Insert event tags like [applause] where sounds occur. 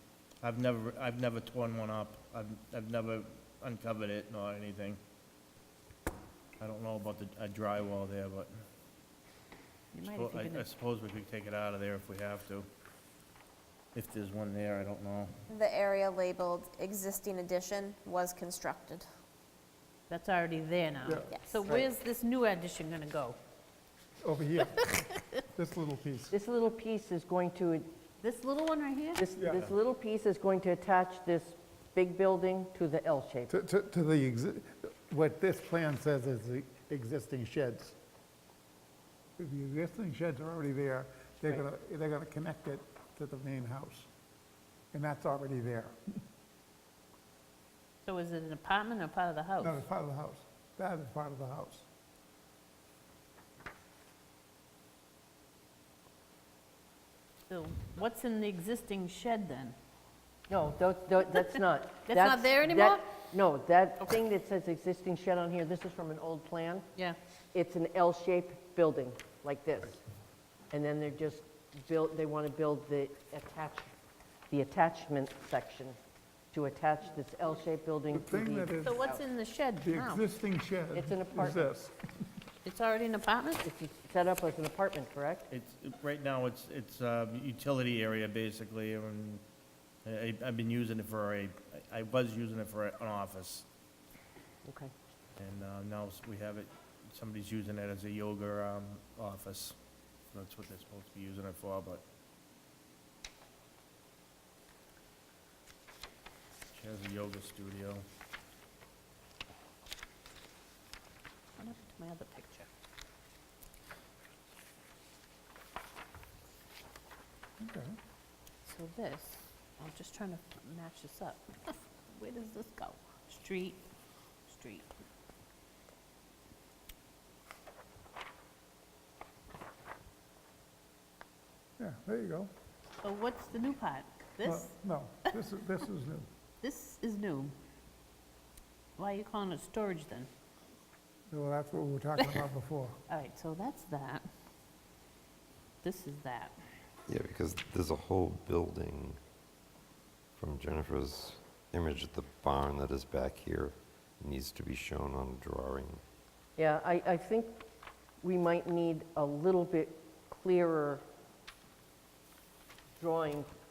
I've never, I've never torn one up. I've, I've never uncovered it nor anything. I don't know about the, a drywall there, but You might if suppo- you're I I gonna, suppose we could take it out of there if we have to. If there's one there, I don't know. The area labeled existing addition was constructed. that's already there now. Yeah. Yes. So where's this new addition gonna go? over here, [laughs] this little piece. This little piece is going to, This little one right here? this, Yeah. this little piece is going to attach this big building to the L shape. To, to to the, exi- what this plan says is the existing sheds. The existing sheds are already there, they're Right. gonna, they're gonna connect it to the main house. And that's already there, So is it an apartment or part of the house? that is part of the house, that is part of the house. So what's in the existing shed then? No, tho- tho- that's not. [laughs] That's not there that- anymore? No, that thing that says existing shed on here, this is from an old plan. Yeah. It's an L-shaped building, like this. And then they're just built, they want to build the attach, the attachment section to attach this L-shaped building The to thing that the, is, So what's in the shed the now? existing shed It's is an apartment. this. It's already an apartment? it's set up as an apartment, correct? It's, right now, it's, it's a utility area basically, and I, I've been using it for a, I was using it for an office. Okay. And uh, now s- we have it, somebody's using it as a yoga um, office. That's what they're supposed to be using it for, but. She has a yoga studio. What happened to my other picture? Okay. So this, I'm just trying to match this up. [laughs] Where does this go? Street, street. Yeah, there you go. So what's the new part? Well, This, No, this is, this is new. this is new. Why are you calling it storage then? Well, that's what we were talking about before. All right, so that's that. This is that. Yeah, because there's a whole building from Jennifer's image at the barn that is back here, needs to be shown on a drawing. Yeah, I, I think we might need a little bit clearer drawing